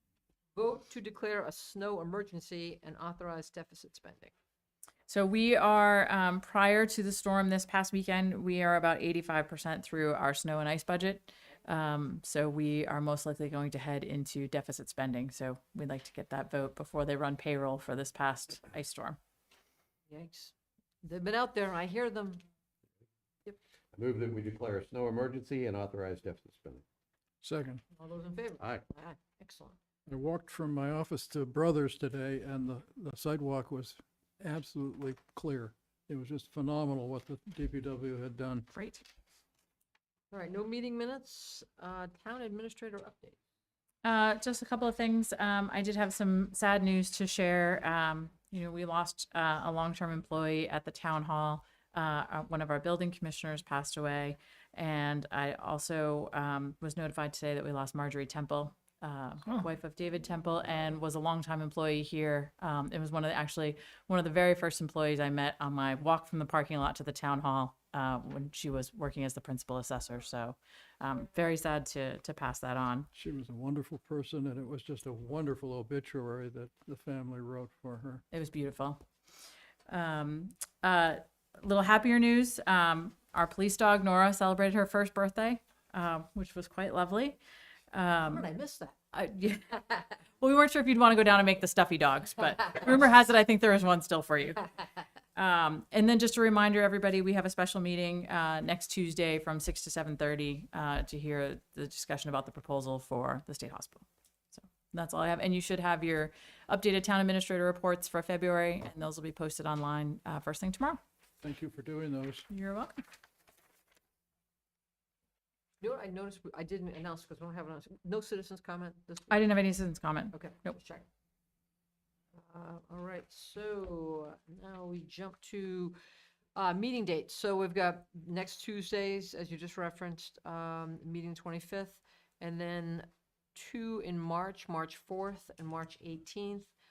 vote to declare a snow emergency and authorize deficit spending. So we are, um, prior to the storm this past weekend, we are about eighty-five percent through our snow and ice budget. Um, so we are most likely going to head into deficit spending. So we'd like to get that vote before they run payroll for this past ice storm. Yikes. They've been out there, I hear them. I move that we declare a snow emergency and authorize deficit spending. second. All those in favor? Aye. Aye, excellent. I walked from my office to Brothers today and the, the sidewalk was absolutely clear. It was just phenomenal what the DPW had done. Great. All right, no meeting minutes, uh, town administrator update. Uh, just a couple of things. Um, I did have some sad news to share. Um, you know, we lost uh, a long-term employee at the town hall. Uh, uh, one of our building commissioners passed away, and I also um, was notified today that we lost Marjorie Temple, uh, wife of David Temple, and was a longtime employee here. Um, it was one of the, actually one of the very first employees I met on my walk from the parking lot to the town hall uh, when she was working as the principal assessor. So, um, very sad to to pass that on. She was a wonderful person, and it was just a wonderful obituary that the family wrote for her. It was beautiful. Um, uh, little happier news. Um, our police dog Nora celebrated her first birthday, um, which was quite lovely. How did I miss that? Uh, yeah. well, we weren't sure if you'd want to go down and make the stuffy dogs, but rumor has it I think there is one still for you. Um, and then just a reminder, everybody, we have a special meeting uh, next Tuesday from six to seven thirty uh, to hear the discussion about the proposal for the state hospital. So that's all I have, and you should have your updated town administrator reports for February, and those will be posted online uh, first thing tomorrow. Thank you for doing those. You're welcome. You know what I noticed, we- I didn't announce because we don't have an, announce- no citizens comment this week? I didn't have any citizens comment. Okay, Nope. just check. Uh, All right, so now we jump to uh, meeting dates. So we've got next Tuesdays, as you just referenced, um, meeting 25th, and then two in March, March 4th and March 18th.